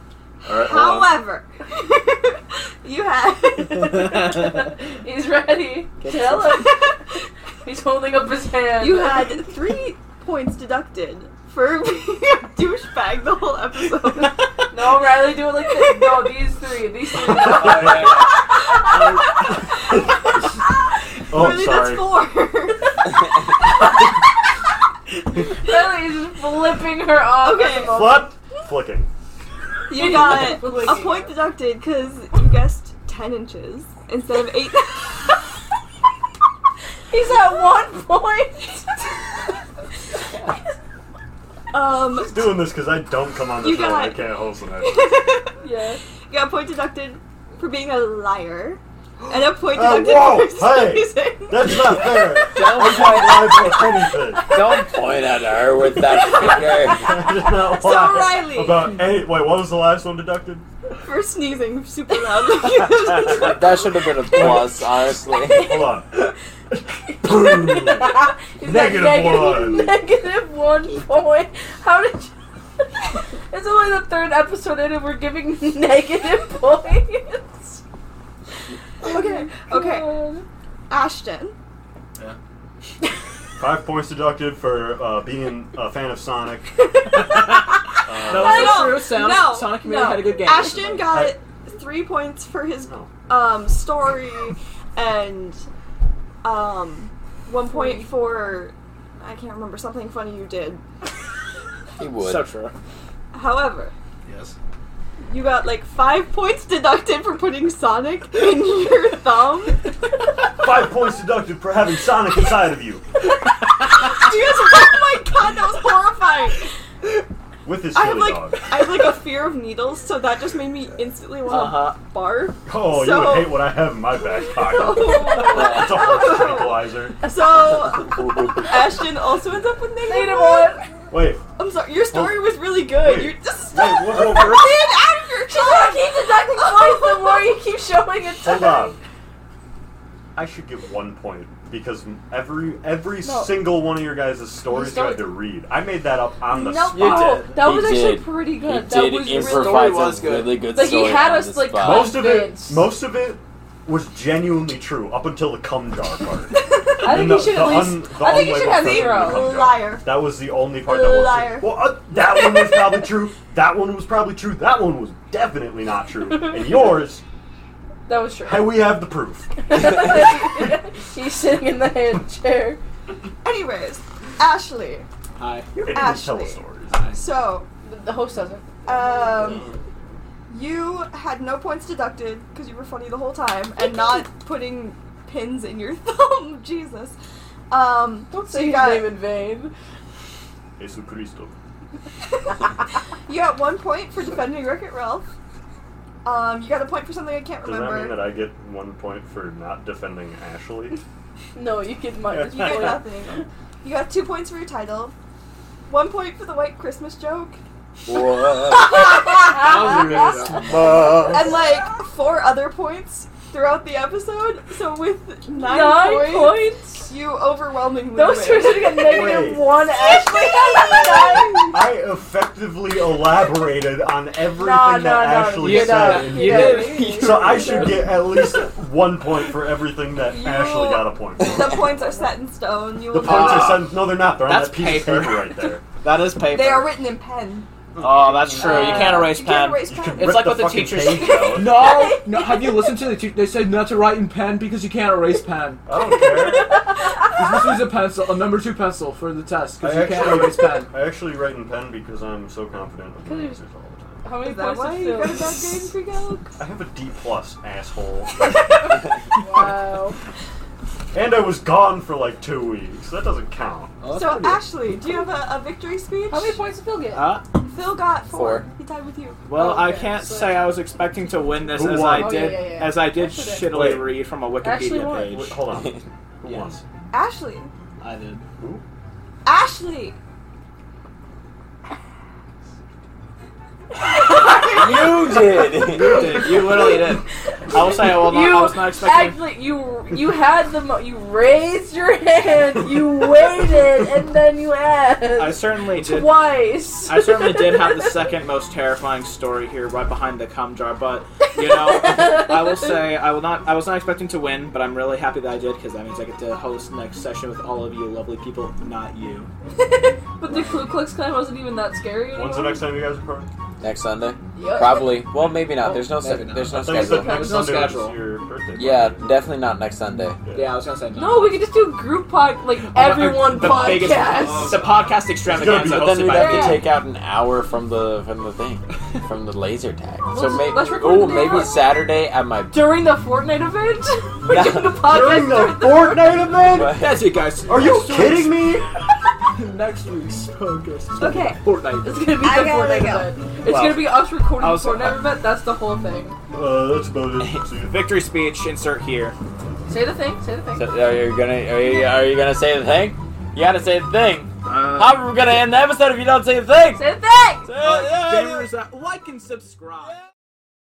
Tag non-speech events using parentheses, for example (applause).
Alright, hold on. However, (laughs) you had He's ready. Tell him. (laughs) He's holding up his hand. you had three points deducted for (laughs) being a douchebag the whole episode. (laughs) No, Riley, do it like this. No, (laughs) these three. These three. I- Oh, I'm really, sorry. that's four. (laughs) (laughs) Lily's just flipping her off. Okay. Flip, flicking. You got Wait. a point deducted because you guessed 10 inches instead of (laughs) 8. He's at one point. (laughs) um, (laughs) Doing this because I don't come on the You show. and I got- can't host an episode. you yeah. got a point deducted for being a liar, and (gasps) a point Oh, deducted whoa, for hey. sneezing. That's not fair. I can't lie for anything. Don't point at her with that finger. I did not So, lie. Riley. About eight. Wait, what was the last one deducted? (laughs) For sneezing super loudly. Like, (laughs) that should have been a (laughs) plus, honestly. Hold on. Boom. He's at Negative negative- one. negative (laughs) one point. How did you? (laughs) it's only the third episode in, and we're giving (laughs) negative points. okay, okay. Ashton. Five points deducted for uh, being a fan of Sonic. That Uh, was No, true. Sonic, no, Sonic Community no. had a good game. Ashton got three points for his No. um, story and um, one point for I can't remember something funny you did. He would. So true. However, Yes. you got like five points deducted for putting Sonic in your (laughs) thumb. Five points deducted for having Sonic inside of you You guys, oh my god, that was horrifying! with his I have silly like dog. I have like a fear of needles, so that just made me instantly want to Uh-huh. (laughs) barf. Oh, you so- would hate what I have in my back (laughs) pocket. It's a horse tranquilizer. (laughs) So Ashton also ends up with negative Negative one. one. Wait, I'm sorry, your story was really good. Oh, Wait. You just Hey, stop. what- Get what- (laughs) out of your car. Keep deducting points the more you keep showing it. to hold her. on. I should get one point because every every single one of your guys' stories No. I had to read. I made that up on the No, spot. did. that He was actually did. pretty He good. that did was improvise really a was good. really good Like, he story. had on us, the like, spot. Most of Vince. it, most of it was genuinely true up until the cum jar part. (laughs) I think No, you should the at least. un- the I think you unlabeled should have version zero. of the cum jar. Liar. That was the only part that wasn't. Liar. Well, uh, that one was probably true. That one was probably true. That one was definitely not true. And yours, (laughs) That was true. (laughs) hey, we have the proof. He's sitting in the hand chair. Anyways, Ashley. Hi. You can Ashley. tell stories. So, The, the host doesn't. um, you had no points deducted because you were funny the whole time (laughs) and not putting pins in your (laughs) thumb. Jesus. Um, Don't so say you his got name in (laughs) vain. Jesus Christo. (laughs) you got one point for defending Ricket Ralph. Um, you got a point for something I can't Does that mean that remember. I get one point for not defending Ashley? No, you get minus You (laughs) get one. nothing. You got two points for your title. One point for the white Christmas (laughs) joke. What? and like four other points throughout the episode. So with nine, Nine points, points. you overwhelmingly Those two are win. sitting at Wait. negative (laughs) one. Ashley (laughs) has nine. I effectively elaborated on everything No, that no, no, Ashley you're said. not. in You're here. not. So I should get at least one point for everything that You- Ashley got a point for. (laughs) The points are set in stone. You The will points never- are Uh, sent. No, they're not. They're on That's that piece paper. of paper (laughs) right there. That is paper. They are written in pen. Uh, oh, that's true. you can't erase You pen. can't erase You can pen. It's rip like the what the fucking teachers- page out. (laughs) No, no. Have you listened to the teacher? They said not to write in pen because you can't erase pen. I don't care. You're supposed to use a pencil, a number two pencil for the test because I you can't actually- erase pen. (laughs) I actually write in pen because I'm so confident of my Because answers all the time. How many Is that points why did you got a Phil? bad grade for Galk? I have a D plus, asshole. (laughs) Wow. and I was gone for like two weeks. That doesn't count. Oh, that's So pretty good. Ashley, do you have a, a victory speech? How many points did Phil get? Uh, Phil got four. Four. He tied with you. well, Oh, I okay, can't so- say I was expecting to win this Who as won? I Oh, did yeah, yeah, yeah. as I did Actually, shittily Wait. read from a Actually Wikipedia won. page. Wait, hold on. Who Yeah. won? Ashley, I did. Who? Ashley, you did. Dude, you literally did. I will say I will not. you I was not expecting. actually you you had the mo- you raised your hand, you waited, and then you asked I (laughs) certainly did. twice. I certainly did have the second most terrifying story here, right behind the cum jar. But you know, I will say I will not. I was not expecting to win, but I'm really happy that I did because that means I get to host next session with all of you lovely people, not you. (laughs) But the Ku Klux Klan wasn't even that scary. When's the anymore. next time you guys are partying? next Sunday. Yep. Probably. Well, maybe not. There's no. Maybe se- not. There's no I think you schedule. said next There's no Sunday was schedule. your birthday. Yeah, definitely not next Sunday. Yeah, I was gonna say no. No, we could just do group pod, like everyone the biggest- podcast. The podcast It's extravaganza gonna be But then hosted we'd by have to Yeah. take out an hour from the from the thing, from the laser tag. So Let's- maybe let's record oh the maybe hour. Saturday at my. During the Fortnite event, (laughs) we're doing the podcast. During the during Fortnite event? That's it, guys. Are you kidding me? Next week's focus. is Okay. Fortnite. It's gonna be I the gotta Fortnite go. event. It's gonna be us recording I the was- Fortnite event. That's the whole thing. Uh, that's about it. See you. victory speech. Insert here. Say the thing. Say the thing. So, are you gonna are you, are you gonna say the thing? You gotta say the thing. How are we gonna end the episode if you don't say the thing? Say the thing. Say the thing. like and subscribe.